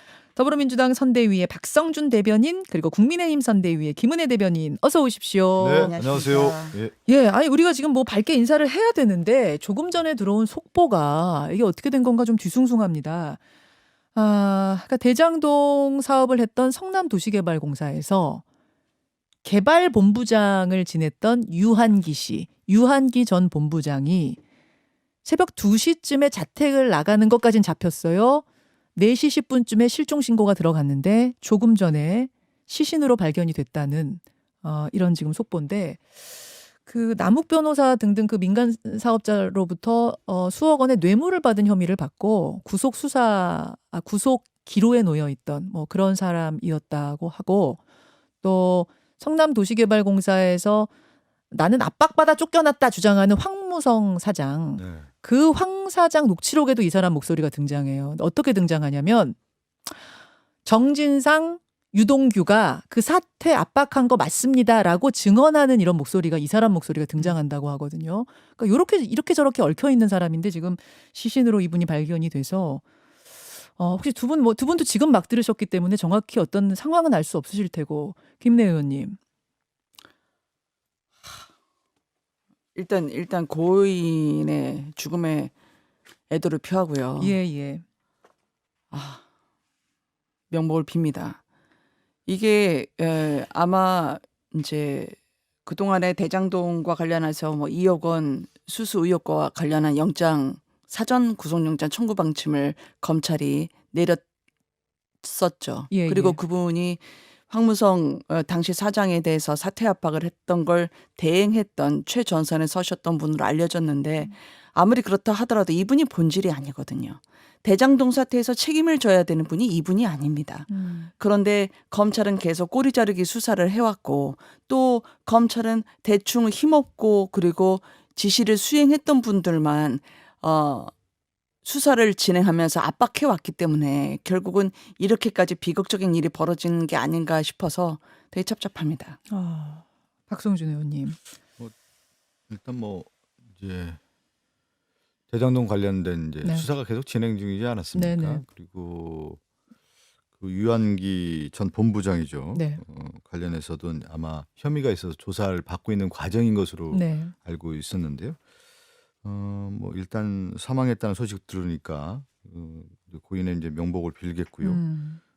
더불어민주당 선대위의 박성준 대변인 그리고 국민의힘 선대위의 김은혜 대변인 어서 오십시오. 네, 안녕하세요. 예. 예, 아니 우리가 지금 뭐 밝게 인사를 해야 되는데 조금 전에 들어온 속보가 이게 어떻게 된 건가 좀 뒤숭숭합니다. 아, 그러니까 대장동 사업을 했던 성남 도시개발공사에서 개발 본부장을 지냈던 유한기 씨, 유한기 전 본부장이 새벽 2시쯤에 자택을 나가는 것까진 잡혔어요. 4시 10분쯤에 실종 신고가 들어갔는데 조금 전에 시신으로 발견이 됐다는 어, 이런 지금 속보인데 그 남욱 변호사 등등 그 민간 사업자로부터 어, 수억 원의 뇌물을 받은 혐의를 받고 구속 수사 아, 구속 기로에 놓여 있던 뭐 그런 사람이었다고 하고 또 성남 도시개발공사에서 나는 압박받아 쫓겨났다 주장하는 황무성 사장 네. 그 황 사장 녹취록에도 이 사람 목소리가 등장해요. 어떻게 등장하냐면 정진상 유동규가 그 사태 압박한 거 맞습니다라고 증언하는 이런 목소리가 이 사람 목소리가 등장한다고 하거든요. 그러니까 이렇게 이렇게 저렇게 얽혀 있는 사람인데 지금 시신으로 이분이 발견이 돼서 어, 혹시 두 분 뭐 두 분도 지금 막 들으셨기 때문에 정확히 어떤 상황은 알 수 없으실 테고 김내 의원님. 일단 일단 고인의 죽음에 애도를 표하고요. 예 예. 아, 명복을 빕니다. 이게 에, 아마 이제 그 동안에 대장동과 관련해서 뭐 2억 원 수수 의혹과 관련한 영장 사전 구속영장 청구 방침을 검찰이 내렸었죠. 예, 그리고 예. 그분이 황무성 어, 당시 사장에 대해서 사퇴 압박을 했던 걸 대행했던 최 전선에 서셨던 분으로 알려졌는데 아무리 그렇다 하더라도 이분이 본질이 아니거든요. 대장동 사태에서 책임을 져야 되는 분이 이분이 아닙니다. 음. 그런데 검찰은 계속 꼬리 자르기 수사를 해왔고 또 검찰은 대충 힘없고 그리고 지시를 수행했던 분들만 어 수사를 진행하면서 압박해 왔기 때문에 결국은 이렇게까지 비극적인 일이 벌어지는 게 아닌가 싶어서 되게 찹찹합니다. 아, 박성준 의원님. 일단 뭐 이제 대장동 관련된 이제 네. 수사가 계속 진행 중이지 않았습니까? 네네. 그리고 그 유한기 전 본부장이죠. 네. 어, 관련해서도 아마 혐의가 있어서 조사를 받고 있는 과정인 것으로 네. 알고 있었는데요. 어, 뭐 일단 사망했다는 소식 들으니까 어, 고인의 이제 명복을 빌겠고요. 음.